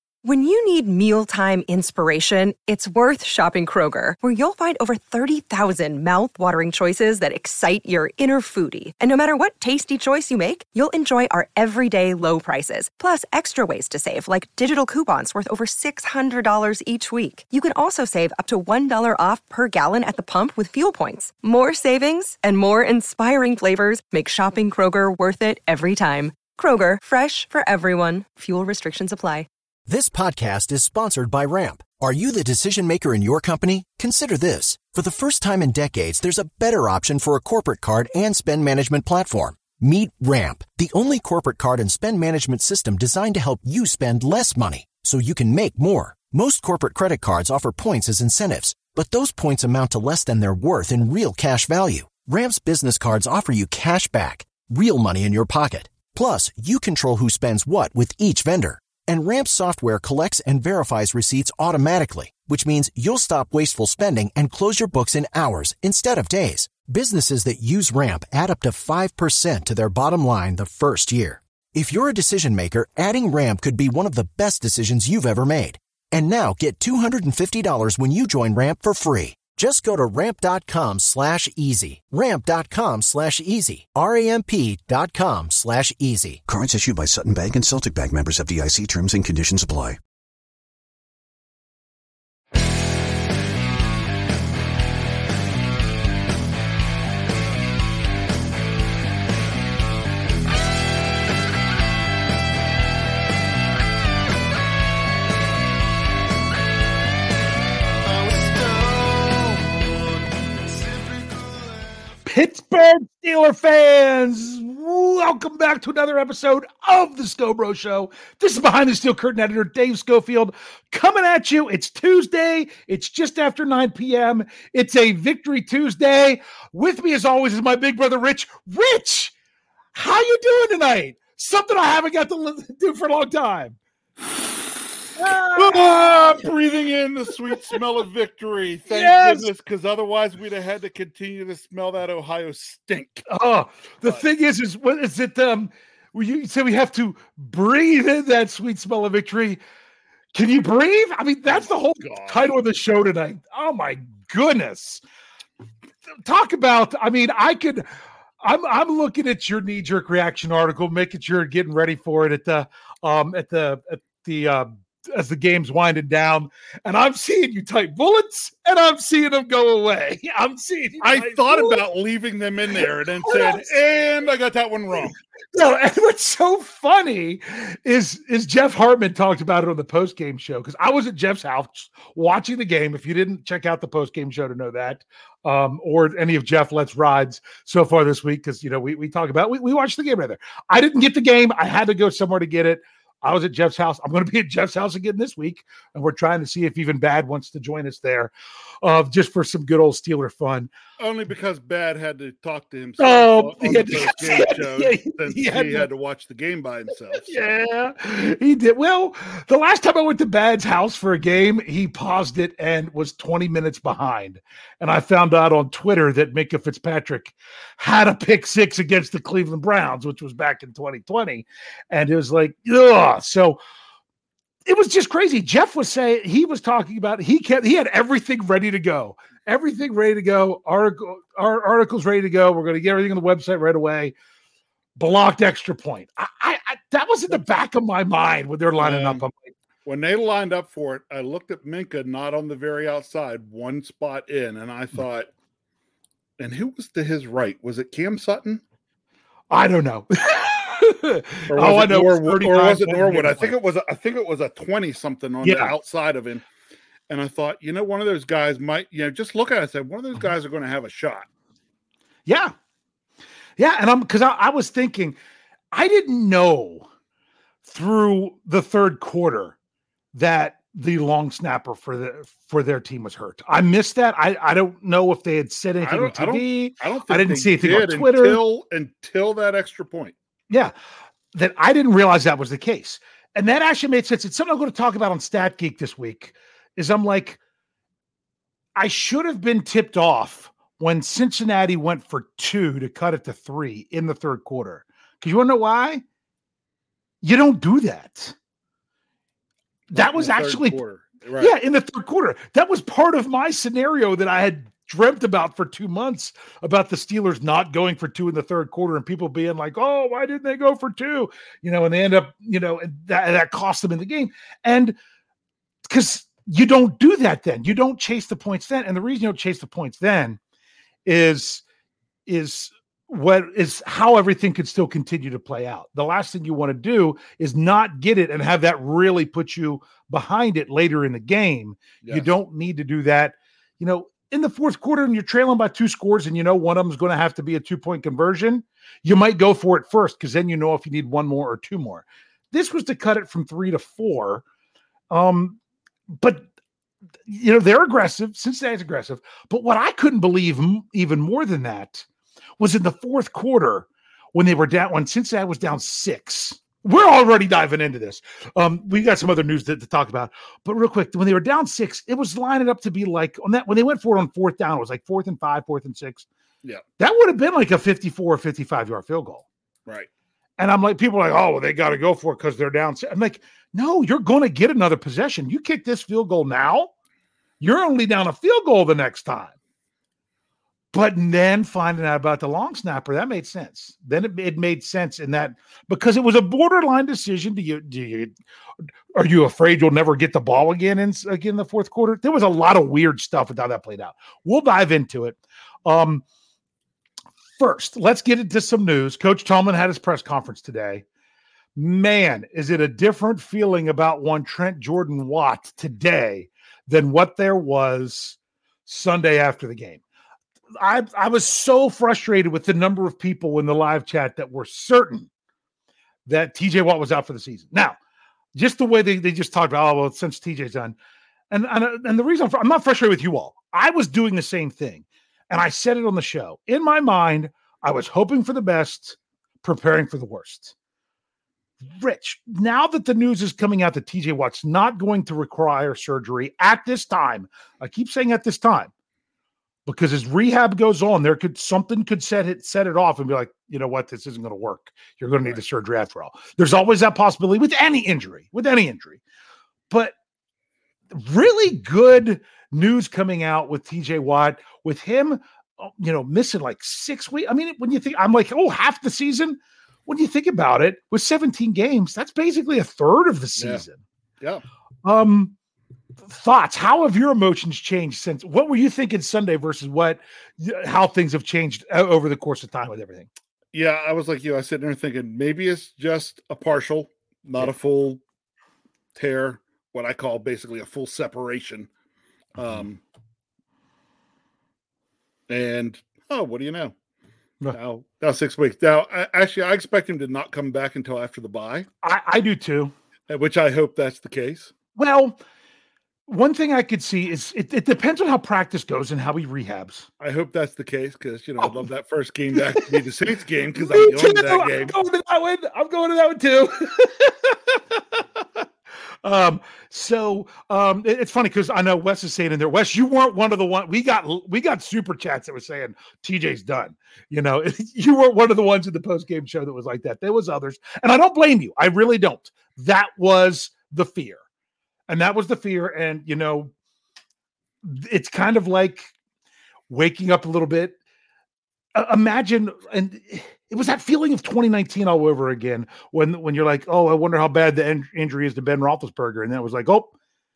When you need mealtime inspiration, it's worth shopping Kroger, where you'll find over 30,000 mouthwatering choices that excite your inner foodie. And no matter what tasty choice you make, you'll enjoy our everyday low prices, plus extra ways to save, like digital coupons worth over $600 each week. You can also save up to $1 off per gallon at the pump with fuel points. More savings and more inspiring flavors make shopping Kroger worth it every time. Kroger, fresh for everyone. Fuel restrictions apply. This podcast is sponsored by Ramp. Are you the decision maker in your company? Consider this. For the first time in decades, there's a better option for a corporate card and spend management platform. Meet Ramp, the only corporate card and spend management system designed to help you spend less money so you can make more. Most corporate credit cards offer points as incentives, but those points amount to less than their worth in real cash value. Ramp's business cards offer you cash back, real money in your pocket. Plus, you control who spends what with each vendor. And Ramp software collects and verifies receipts automatically, which means you'll stop wasteful spending and close your books in hours instead of days. Businesses that use Ramp add up to 5% to their bottom line the first year. If you're a decision maker, adding Ramp could be one of the best decisions you've ever made. And now get $250 when you join Ramp for free. Just go to ramp.com slash easy. Ramp.com slash easy. R-A-M-P.com slash easy. Cards issued by Sutton Bank and Celtic Bank members of DIC terms and conditions apply. Pittsburgh Steeler fans, welcome back to another episode of the Scho Bro Show. This is behind the steel curtain editor Dave Schofield coming at you. It's Tuesday. It's just after 9 p.m. It's a Victory Tuesday. With me, as always, is my big brother Rich. Rich, how you doing tonight? Something I haven't got to do for a long time. Ah, breathing in the sweet smell of victory. Thank Yes. goodness, because otherwise we'd have had to continue to smell that Ohio stink. Oh, the thing is, is what is it? Um, we you say we have to breathe in that sweet smell of victory. Can you breathe? I mean, that's the whole God. title of the show tonight. Oh my goodness! Talk about. I mean, I could. I'm I'm looking at your knee jerk reaction article, making sure you're getting ready for it at the um at the at the um as the game's winding down, and I'm seeing you type bullets, and I'm seeing them go away. I'm seeing. I thought bullets. about leaving them in there and then said, and I got that one wrong. No, and what's so funny is is Jeff Hartman talked about it on the post game show because I was at Jeff's house watching the game. If you didn't check out the post game show to know that, um, or any of Jeff Let's rides so far this week, because you know we we talk about we, we watched the game rather. I didn't get the game. I had to go somewhere to get it. I was at Jeff's house. I'm going to be at Jeff's house again this week, and we're trying to see if even Bad wants to join us there, uh, just for some good old Steeler fun. Only because Bad had to talk to himself Oh, on he the had to- post-game show yeah, he- since he he, had had, to- to watch the game by himself. so. Yeah, he did. Well, the last time I went to Bad's house for a game, he paused it and was 20 minutes behind. And I found out on Twitter that Minkah Fitzpatrick had a pick six against the Cleveland Browns, which was back in 2020. And it was like, ugh. So it was just crazy. Jeff was saying he was talking about he kept he had everything ready to go. Everything ready to go. Article our articles ready to go. We're going to get everything on the website right away blocked extra point. I, I, I that was in the back of my mind when they're lining Yeah. up. Like, When they lined up for it, I looked at Minkah not on the very outside, one spot in, and I mm. thought, and who was to his right? Was it Cam Sutton? I don't know. Oh, I know. Norwood, or was it 35, Norwood? I think it was. A, I think it was a twenty something on the outside of him. And I thought, you know, one of those guys might, you know, just look at it. and say one of those mm-hmm. guys are going to have a shot. Yeah. Yeah. And I'm because I, I was thinking, I didn't know through the third quarter that the long snapper for the for their team was hurt. I missed that. I I don't know if they had said anything on I don't, TV. I don't. I didn't see anything on Twitter. until until that extra point. Yeah, that I didn't realize that was the case, and that actually made sense. It's something I'm going to talk about on Stat Geek this week. Is I'm like, I should have been tipped off when Cincinnati went for two to cut it to three in the third quarter. Because you want to know why? You don't do that. That Not was actually right. yeah, in the third quarter. That was part of my scenario that I had dreamt about for two months about the Steelers not going for two in the third quarter and people being like, oh, why didn't they go for two? You know, and they end up, you know, and that, that cost them in the game. And because you don't do that then, you don't chase the points then. And the reason you don't chase the points then is, is, what is how everything could still continue to play out. The last thing you want to do is not get it and have that really put you behind it later in the game. You don't need to do that. You know, in the fourth quarter and you're trailing by two scores and you know one of them is going to have to be a two point conversion, you might go for it first because then you know if you need one more or two more. This was to cut it from three to four. Um, but you know, they're aggressive. Cincinnati's aggressive. But what I couldn't believe m- even more than that was in the fourth quarter when they were down, when Cincinnati was down six. We're already diving into this. Um, we got some other news to, to talk about, but real quick, when they were down six, it was lining up to be like on that when they went for it on fourth down, it was like fourth and five, fourth and six. Yeah. That would have been like a 54 or 55 yard field goal. Right. And I'm like, people are like, oh, well, they got to go for it because they're down. I'm like, no, you're going to get another possession. You kick this field goal now, you're only down a field goal the next time. But then finding out about the long snapper, that made sense. Then it, it made sense in that because it was a borderline decision. Do you do you are you afraid you'll never get the ball again in again in the fourth quarter? There was a lot of weird stuff with how that played out. We'll dive into it. Um, first, let's get into some news. Coach Tomlin had his press conference today. Man, is it a different feeling about one Trent Jordan Watt today than what there was Sunday after the game? I I was so frustrated with the number of people in the live chat that were certain that TJ Watt was out for the season. Now, just the way they, they just talked about, oh well, since TJ's done, and and, and the reason I'm, I'm not frustrated with you all, I was doing the same thing, and I said it on the show. In my mind, I was hoping for the best, preparing for the worst. Rich, now that the news is coming out that TJ Watt's not going to require surgery at this time, I keep saying at this time because as rehab goes on, there could something could set it set it off and be like, you know what, this isn't going to work. You're going to need the surgery after all. There's always that possibility with any injury, with any injury. But really good news coming out with TJ Watt, with him, uh, you know, missing like six weeks. I mean, when you think, I'm like, oh, half the season. When you think about it, with 17 games, that's basically a third of the season. Yeah. Um, thoughts? How have your emotions changed since? What were you thinking Sunday versus what? How things have changed over the course of time with everything? Yeah, I was like you. I was sitting there thinking maybe it's just a partial, not a full tear. What I call basically a full separation. Um, and oh, what do you know? Now, now six weeks. Now, I, actually, I expect him to not come back until after the bye, I, I do too. uh, which I hope that's the case. Well, one thing I could see is it, it depends on how practice goes and how he rehabs. I hope that's the case because you know I'd love that first game back to be the Saints game because I'm going to that I'm going to that one. I'm going to that one too. um, so um, it- it's funny because I know Wes is saying in there, Wes, you weren't one of the one we got. We got super chats that were saying TJ's done. You know, you weren't one of the ones in the post game show that was like that. There was others, and I don't blame you. I really don't. That was the fear, and that was the fear. And you know, it's kind of like waking up a little bit. Uh, imagine, and it was that feeling of 2019 all over again when when you're like, oh, I wonder how bad the in- injury is to Ben Roethlisberger, and then it was like, oh,